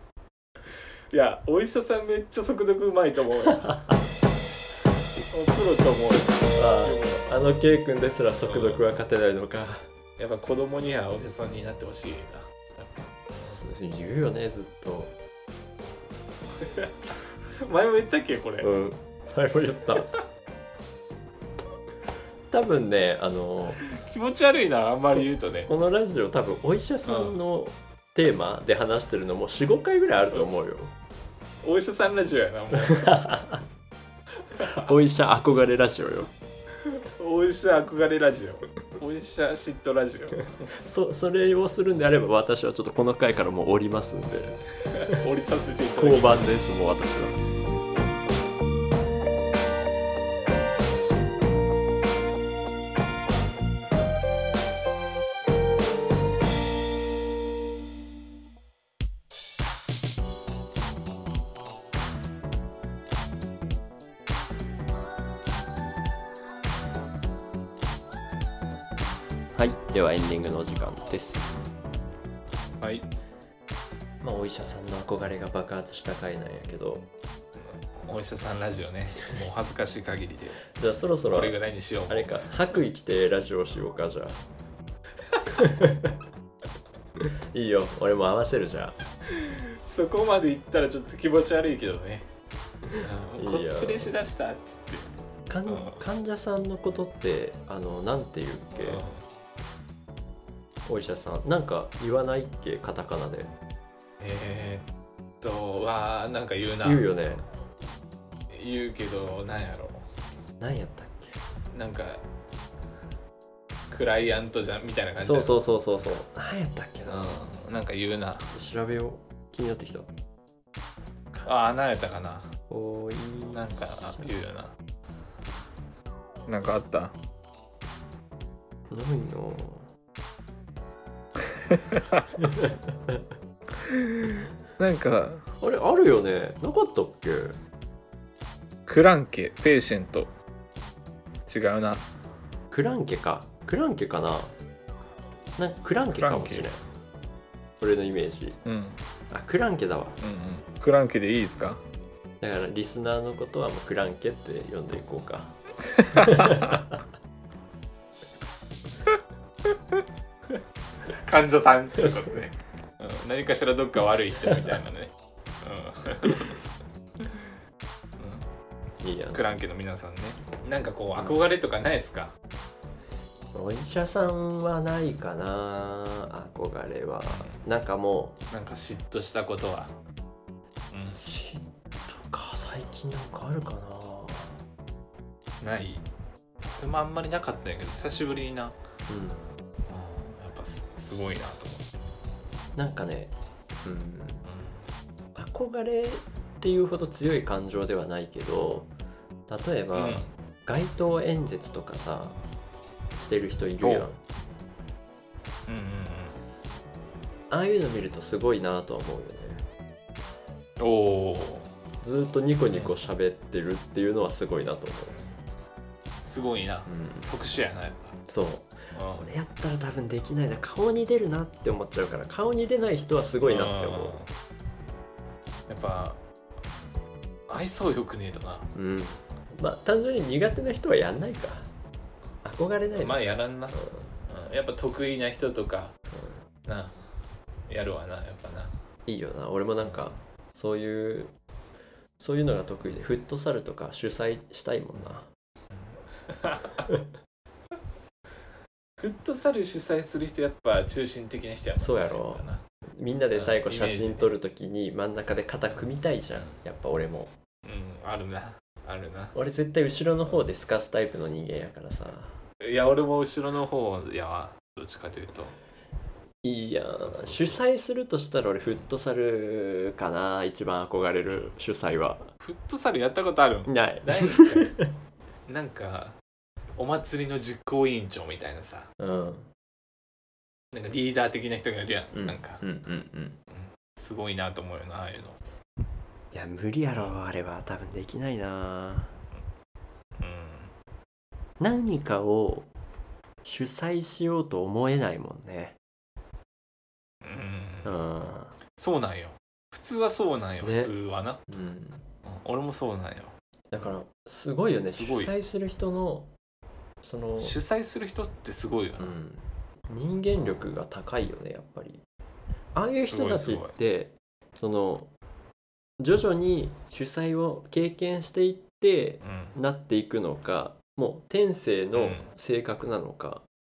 いやお医者さんめっちゃ速読うまいと思うよもうプロと思うよああのケイ君ですら速読は勝てないのかやっぱ子供にはお医者さんになってほしいなそう言うよねずっと前も言ったっけこれ、うん前も言った多分ねあの気持ち悪いなあんまり言うとねこのラジオ多分お医者さんのテーマで話してるのも45回ぐらいあると思うよお医者さんラジオや なもお医者憧れラジオようお医者憧れラジオお医者嫉妬ラジそそれをするんであれば私はちょっとこの回からもう降りますんでオ降りさせていただき交番ですもう私は。はい、ではエンディングのお時間です。はいまあ、お医者さんの憧れが爆発した回なんやけど、お医者さんラジオねもう恥ずかしい限りでじゃあそろそろこれぐらいにしようあれか白衣着てラジオしようかじゃあ いいよ俺も合わせるじゃあそそこまで行ったらちょっと気持ち悪いけどねうんいやコスプレしだしたっつってかんうん患者さんのことってあのなんて言うっけお医者さんなんか言わないっけカタカナでえー、っとわあなんか言うな言うよね言うけどなんやろ何やったっけなんかクライアントじゃんみたいな感じそうう、そうそうそうそう何やったっけな、うん、なんか言うな調べよう気になってきたああ何やったかなおいなんか言うよななんかあったないのなんかあれあるよねなかったっけクランケペーシェント違うなクランケかクランケかななんかクランケかもしクれなラい俺のイメージうんうんうんあクランケだわクランケでいいですかだからリスナーのことはもうクランケって呼んでいこうか患者さんってことね、うん、何かしらどっか悪い人みたいなね、うんうんいいやんクランケの皆さんねなんかこう憧れとかないですか、お医者さんはないかな憧れはなんかもなんか嫉妬したことは、う嫉妬か最近なんかあるかなうん、ないでもあんまりなかったんやけど久しぶりにな、うんうん、やっぱすすごいなと思って、なんかね、うん、憧れっていうほど強い感情ではないけど例えば、うん街頭演説とかさしてる人いるやんおうんうんああいうの見るとすごいなとは思うよねうんおおずーっとニコニコ喋ってるっていうのはすごいなと思すごいなう、うん、特殊やなやっそうぱ、うん俺やったら多分できないな顔に出るなって思っちゃうから顔に出ない人はすごいなって思うんやっぱ愛想よくねえとなううんまあ単純に苦手な人はやんないか憧れないな、まあやらんな、うんうんやっぱ得意な人とかなやるわなやっぱないいよな俺もなんかそういうそういうのが得意でフットサルとか主催したいもんなフットサル主催する人やっぱ中心的な人やもんなそうやろっぱなみんなで最後うんイメー写ジ真撮るときに真ん中で肩組みたいじゃんうんやっぱ俺もうんあるなあるな俺絶対後ろの方で透かすタイプの人間やからさいや俺も後ろの方やわどっちかというといいやんそうそうそう主催するとしたら俺フットサルかな一番憧れる主催はフットサルやったことあ るんないないんかいなんかお祭りの実行委員長みたいなさうんなんかリーダー的な人がいるやん、うんなんかうんうんうんすごいなと思うよなああいうのいや無理やろあれは多分できないなうん何かを主催しようと思えないもんね。うんうん。そうなんよ普通はそうなんよね普通はな、うん、うん俺もそうなんよだからすごいよねすごい主催する人のその、主催する人ってすごいよな、うん、人間力が高いよねやっぱり。ああいう人たすちごいすごいってその徐々に主催を経験していってうんなっていくのかもう天性うのん性格なのか、